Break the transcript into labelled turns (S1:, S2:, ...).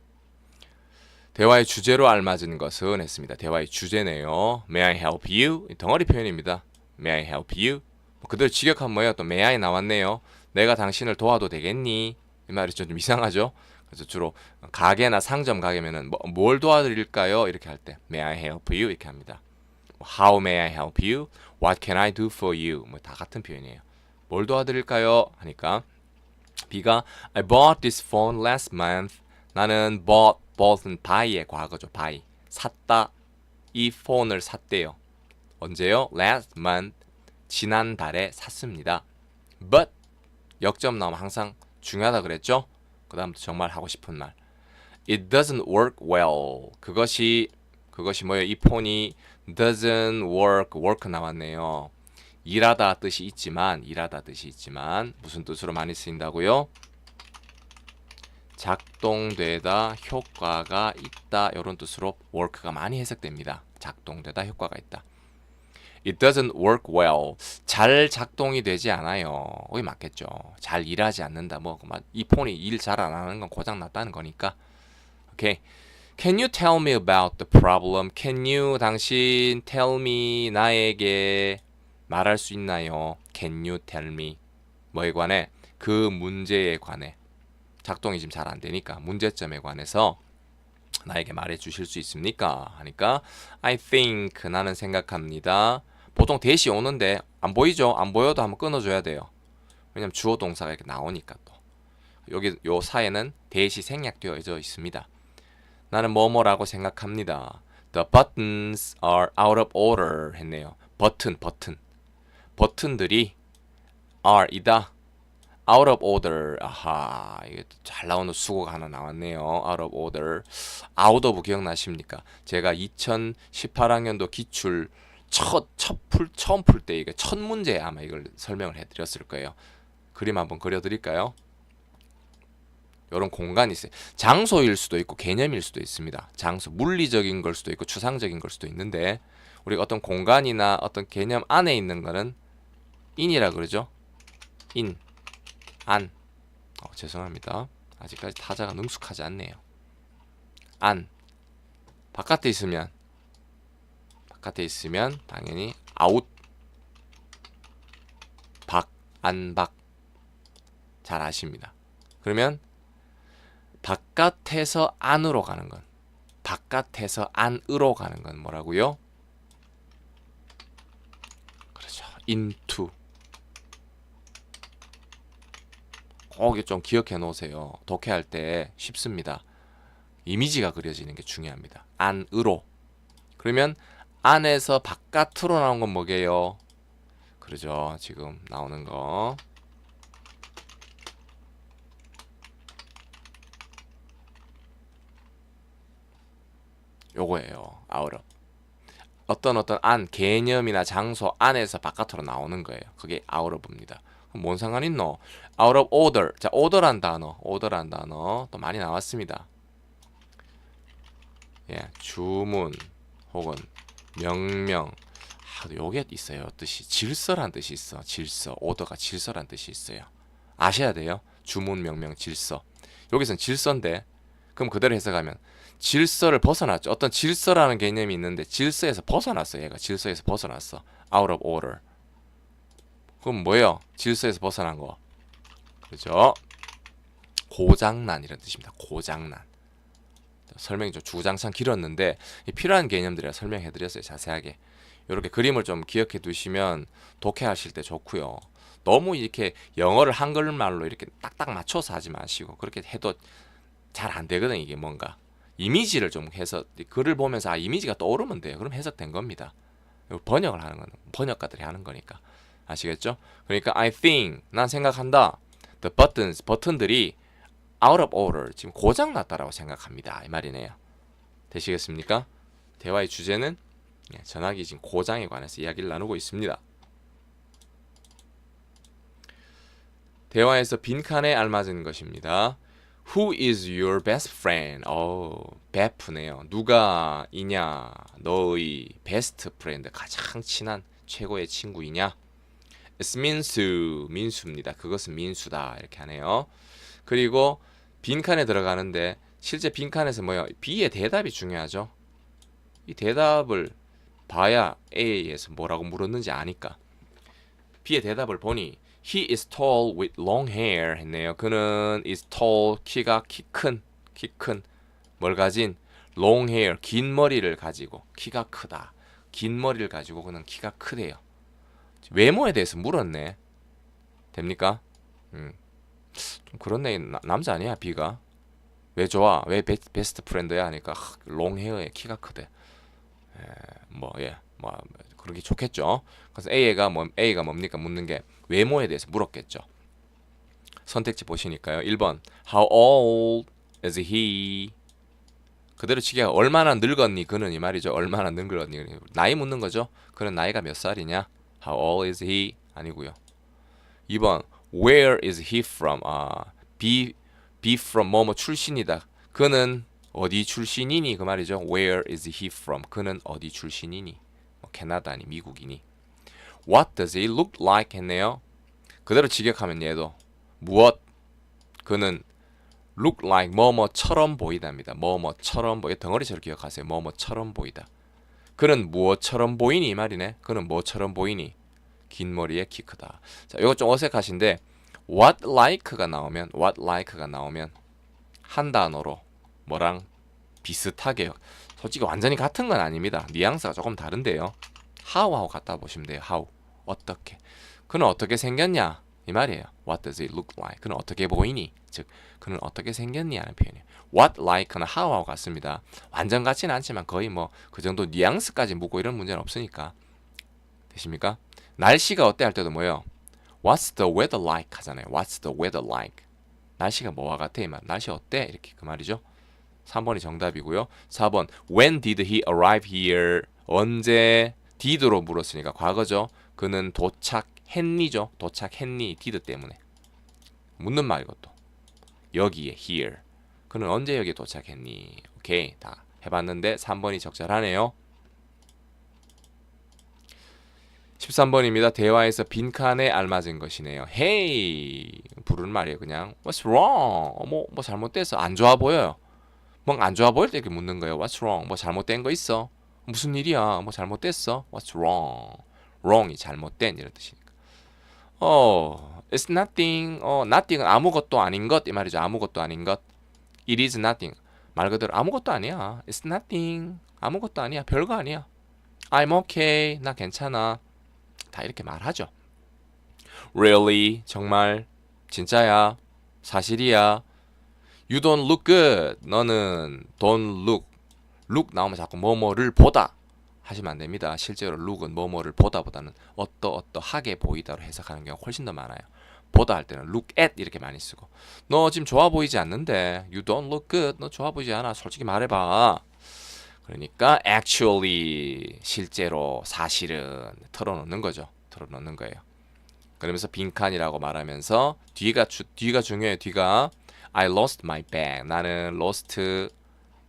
S1: 대화의 주제로 알맞은 것은 했습니다. 대화의 주제네요. May I help you? 이 덩어리 표현입니다. May I help you? 뭐 그대로 직역한 뭐예요? 또 May I 나왔네요. 내가 당신을 도와도 되겠니? 이 말이 좀, 좀 이상하죠? 그래서 주로 가게나 상점 가게면은 뭐, 뭘 도와드릴까요? 이렇게 할 때 May I help you? 이렇게 합니다. 뭐, How may I help you? What can I do for you? 뭐 다 같은 표현이에요. 뭘 도와드릴까요? 하니까 B가 I bought this phone last month. 나는 bought, bought은 buy의 과거죠. buy. 샀다. 이 폰을 샀대요. 언제요? Last month. 지난달에 샀습니다. But 역점 나오면 항상 중요하다 그랬죠? 그 다음부터 정말 하고 싶은 말. It doesn't work well. 그것이 그것이 뭐예요? 이 폰이 doesn't work work 나왔네요. 일하다 뜻이 있지만 일하다 뜻이 있지만 무슨 뜻으로 많이 쓰인다고요? 작동되다 효과가 있다 이런 뜻으로 work가 많이 해석됩니다. 작동되다 효과가 있다. It doesn't work well. 잘 작동이 되지 않아요. 거기 맞겠죠. 잘 일하지 않는다. 뭐 이 폰이 일 잘 안 하는 건 고장 났다는 거니까. 오케이. Can you tell me about the problem? Can you 당신 tell me 나에게 말할 수 있나요? Can you tell me 뭐에 관해 그 문제에 관해 작동이 지금 잘 안 되니까 문제점에 관해서 나에게 말해 주실 수 있습니까? 하니까 I think 나는 생각합니다. 보통 대시 오는데 안 보이죠? 안 보여도 한번 끊어줘야 돼요. 왜냐면 주어 동사가 이렇게 나오니까 또 여기 요 사에는 대시 생략되어져 있습니다. 나는 뭐뭐라고 생각합니다. The buttons are out of order 했네요. 버튼 버튼 버튼들이 are 이다 out of order 아하 이게 잘 나오는 수고가 하나 나왔네요 out of order out of 기억나십니까 제가 2018학년도 기출 첫 첫 풀 처음 풀 때 이게 첫 문제 아마 이걸 설명을 해드렸을 거예요 그림 한번 그려드릴까요 이런 공간이 있어요 장소일 수도 있고 개념일 수도 있습니다 장소 물리적인 걸 수도 있고 추상적인 걸 수도 있는데 우리가 어떤 공간이나 어떤 개념 안에 있는 거는 인이라 그러죠 인 안. 어, 죄송합니다. 아직까지 타자가 능숙하지 않네요. 안. 바깥에 있으면 바깥에 있으면 당연히 아웃. 박, 안, 박. 잘 아십니다. 그러면 바깥에서 안으로 가는 건 바깥에서 안으로 가는 건 뭐라고요? 그렇죠. into 꼭 좀 기억해 놓으세요. 독해할 때 쉽습니다. 이미지가 그려지는 게 중요합니다. 안으로. 그러면 안에서 바깥으로 나온 건 뭐게요? 그러죠. 지금 나오는 거. 요거예요. of. 어떤 어떤 안 개념이나 장소 안에서 바깥으로 나오는 거예요. 그게 of입니다. 뭔 상관 있노? out of order. 자, order란 단어, order란 단어 또 많이 나왔습니다. 예, 주문 혹은 명령. 아, 요게 있어요. 뜻이 질서란 뜻이 있어. 질서, 오더가 질서란 뜻이 있어요. 아셔야 돼요. 주문, 명령, 질서. 여기선 질서인데, 그럼 그대로 해석하면 질서를 벗어났죠. 어떤 질서라는 개념이 있는데 질서에서 벗어났어. 얘가 질서에서 벗어났어. out of order. 그럼 뭐예요? 질서에서 벗어난 거. 그죠? 고장난 이런 뜻입니다. 고장난. 설명이 좀 주장창 길었는데 필요한 개념들이라 설명해 드렸어요. 자세하게. 이렇게 그림을 좀 기억해 두시면 독해하실 때 좋고요. 너무 이렇게 영어를 한글말로 이렇게 딱딱 맞춰서 하지 마시고 그렇게 해도 잘 안 되거든 이게 뭔가 이미지를 좀 해서 글을 보면서 아 이미지가 떠오르면 돼요. 그럼 해석된 겁니다. 번역을 하는 건 번역가들이 하는 거니까. 아시겠죠? 그러니까 I think 난 생각한다. The buttons 버튼들이 out of order 지금 고장 났다라고 생각합니다. 이 말이네요. 되시겠습니까? 대화의 주제는 예, 전화기 지금 고장에 관해서 이야기를 나누고 있습니다. 대화에서 빈칸에 알맞은 것입니다. Who is your best friend? 어, 베프네요. 누가 이냐? 너의 베스트 프렌드 가장 친한 최고의 친구이냐? It's 민수, 민수입니다. 그것은 민수다 이렇게 하네요. 그리고 빈칸에 들어가는데 실제 빈칸에서 뭐요? B의 대답이 중요하죠. 이 대답을 봐야 A에서 뭐라고 물었는지 아니까. B의 대답을 보니 He is tall with long hair 했네요. 그는 is tall 키가 키 큰, 키 큰, 뭘 가진 long hair 긴 머리를 가지고 키가 크다. 긴 머리를 가지고 그는 키가 크대요. 외모에 대해서 물었네. 됩니까? 음. 좀 그렇네. 나- 남자 아니야, B가. 왜 좋아? 왜 베, 베스트 프렌드야? 하니까 하, 롱 헤어에 키가 크대. 에, 뭐 예. 뭐 그러기 좋겠죠. 그래서 A가 뭐 A가 뭡니까? 묻는 게 외모에 대해서 물었겠죠. 선택지 보시니까요. 1번 How old is he? 그대로 치기가 얼마나 늙었니? 그는 이 말이죠. 얼마나 늙었니? 나이 묻는 거죠. 그는 나이가 몇 살이냐? How old is he? 아니고요. 2번 Where is he from? 아, be be from 뭐뭐 출신이다. 그는 어디 출신이니? 그 말이죠. Where is he from? 그는 어디 출신이니? 뭐 캐나다니 미국이니? What does he look like? 했네요. 그대로 직역하면 얘도 무엇? 그는 look like 뭐뭐처럼 보이답니다. 뭐뭐처럼 보이 덩어리처럼 기억하세요. 뭐뭐처럼 보이다. 그는 무엇처럼 보이니 이 말이네. 그는 뭐처럼 보이니? 긴 머리에 키 크다. 자, 이거 좀 어색하신데 what like가 나오면 what like가 나오면 한 단어로 뭐랑 비슷하게 솔직히 완전히 같은 건 아닙니다. 뉘앙스가 조금 다른데요. how하고 갖다 보시면 돼요. how 어떻게 그는 어떻게 생겼냐 이 말이에요. What does it look like? 그는 어떻게 보이니? 즉 그는 어떻게 생겼니 하는 표현이에요. What like는 how하고 같습니다. 완전 같지는 않지만 거의 뭐 그 정도 뉘앙스까지 묻고 이런 문제는 없으니까 되십니까? 날씨가 어때 할 때도 뭐예요? What's the weather like 하잖아요. What's the weather like? 날씨가 뭐와 같아 이 말. 날씨 어때? 이렇게 그 말이죠. 3번이 정답이고요. 4번 When did he arrive here? 언제 did로 물었으니까 과거죠. 그는 도착했니죠. 도착했니 did 때문에 묻는 말 이것도 여기에 here 그는 언제 여기에 도착했니? 오케이 다 해봤는데 3번이 적절하네요. 13번입니다. 대화에서 빈칸에 알맞은 것이네요. Hey 부르는 말이에요. 그냥 What's wrong? 어, 뭐, 뭐 잘못됐어? 안 좋아 보여요. 뭐안 좋아 보일 때 이렇게 묻는 거예요. What's wrong? 뭐 잘못된 거 있어? 무슨 일이야? 뭐 잘못됐어? What's wrong? wrong이 잘못된 이런 뜻이니까. 어, it's nothing. 어, nothing은 아무것도 아닌 것 이 말이죠. 아무것도 아닌 것. It is nothing. 말 그대로 아무것도 아니야. It's nothing. 아무것도 아니야. 별거 아니야. I'm okay. 나 괜찮아. 다 이렇게 말하죠. Really? 정말? 진짜야? 사실이야? You don't look good. 너는 don't look. look 나오면 자꾸 뭐뭐를 보다 하시면 안 됩니다. 실제로 look은 뭐뭐를 보다보다는 어떠 어떠하게 보이다로 해석하는 경우가 훨씬 더 많아요. 보다 할 때는 look at 이렇게 많이 쓰고 너 지금 좋아 보이지 않는데 you don't look good. 너 좋아 보이지 않아. 솔직히 말해봐. 그러니까 actually 실제로 사실은 털어놓는 거죠. 털어놓는 거예요. 그러면서 빈칸이라고 말하면서 뒤가 주, 뒤가 중요해요. 뒤가 I lost my bag. 나는 lost